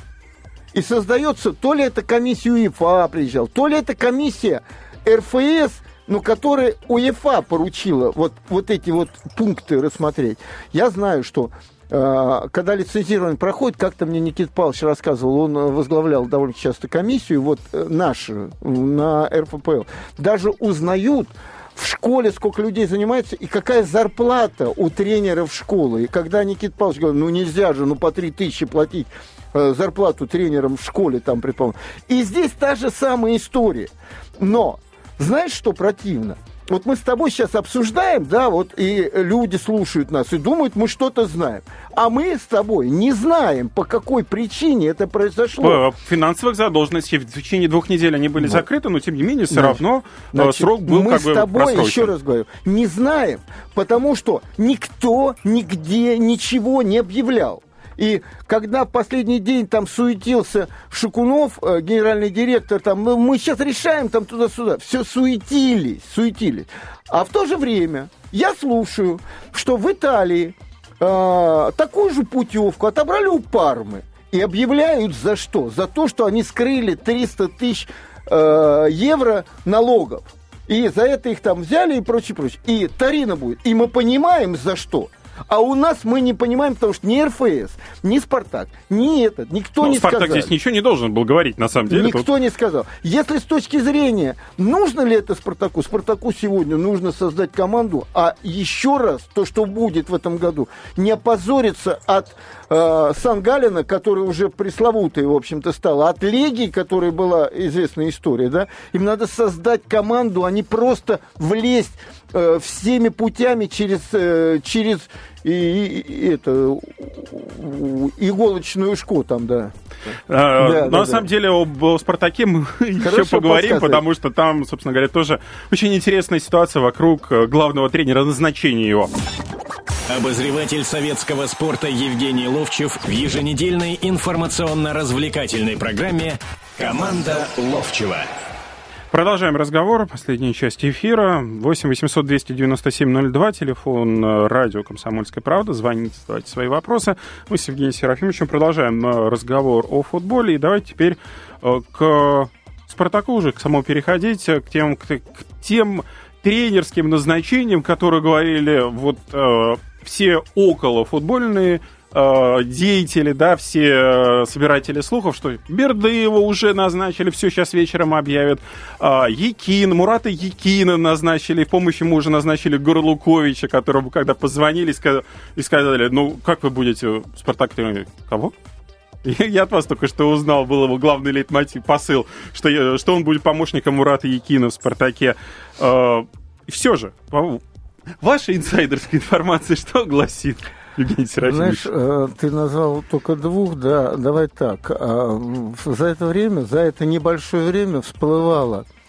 И создается, то ли это комиссия УЕФА приезжал, то ли это комиссия РФС, ну, которая УЕФА поручила вот, вот эти вот пункты рассмотреть. Я знаю, что э, когда лицензирование проходит, как-то мне Никита Павлович рассказывал, он возглавлял довольно часто комиссию, вот э, нашу, на РФПЛ, даже узнают, в школе сколько людей занимается и какая зарплата у тренеров школы. И когда Никита Павлович говорит, ну нельзя же, ну по 3 тысячи платить э, зарплату тренерам в школе, там, предположим. И здесь та же самая история. Но, знаешь, что противно? Вот мы с тобой сейчас обсуждаем, да, вот и люди слушают нас и думают, мы что-то знаем. А мы с тобой не знаем, по какой причине это произошло. Э, Финансовых задолженностей в течение двух недель они были закрыты, но тем не менее все Значит, равно э, Значит, срок был мы как с бы тобой, просрочен. еще раз говорю, не знаем, потому что никто нигде ничего не объявлял. И когда в последний день там суетился Шукунов, э, генеральный директор, там, «Ну, мы сейчас решаем там туда-сюда, все суетились, суетились. А в то же время я слушаю, что в Италии э, такую же путевку отобрали у Пармы. И объявляют за что? За то, что они скрыли 300 тысяч э, евро налогов. И за это их там взяли и прочее, прочее. И Тарина будет. И мы понимаем, за что. А у нас мы не понимаем, потому что ни РФС, ни Спартак, ни этот, никто Ну, не Спартак сказал. здесь ничего не должен был говорить, на самом деле. Никто Тут- не сказал. Если с точки зрения, нужно ли это Спартаку, Спартаку сегодня нужно создать команду, а еще раз, то, что будет в этом году, не опозориться от э, Сан-Галина, который уже пресловутый, в общем-то, стал, а от Легии, которая была известная история, да, им надо создать команду, а не просто влезть э, всеми путями через, э, через и, и- это, иголочную шку там, да. Э, Да, но да, на да. самом деле об о «Спартаке» мы еще Хорошо поговорим, подсказывай. потому что там, собственно говоря, тоже очень интересная ситуация вокруг э, главного тренера, назначения его. Обозреватель советского спорта Евгений Ловчев в еженедельной информационно-развлекательной программе «Команда Ловчева». Продолжаем разговор. Последняя часть эфира. 8 800 297 02. Телефон э, радио «Комсомольская правда». Звоните, задавайте свои вопросы. Мы с Евгением Серафимовичем продолжаем э, разговор о футболе. И давайте теперь э, к Спартаку уже к самому переходить, к тем, к, к тем тренерским назначениям, которые говорили вот все около футбольные Э, деятели, да, все э, собиратели слухов, что Бердыева уже назначили, все сейчас вечером объявят. Э, Якин, Мурата Якина назначили, в помощь ему уже назначили Горлуковича, которому когда позвонили и сказали, ну, как вы будете, Спартак, кого? Я от вас только что узнал, был его главный лейтмотив, посыл, что, что он будет помощником Мурата Якина в «Спартаке». И все же, ваша инсайдерская информация что гласит? Евгений Серафимович. Знаешь, э, ты назвал только двух, да, давай так. А, за это время, за это небольшое время всплывало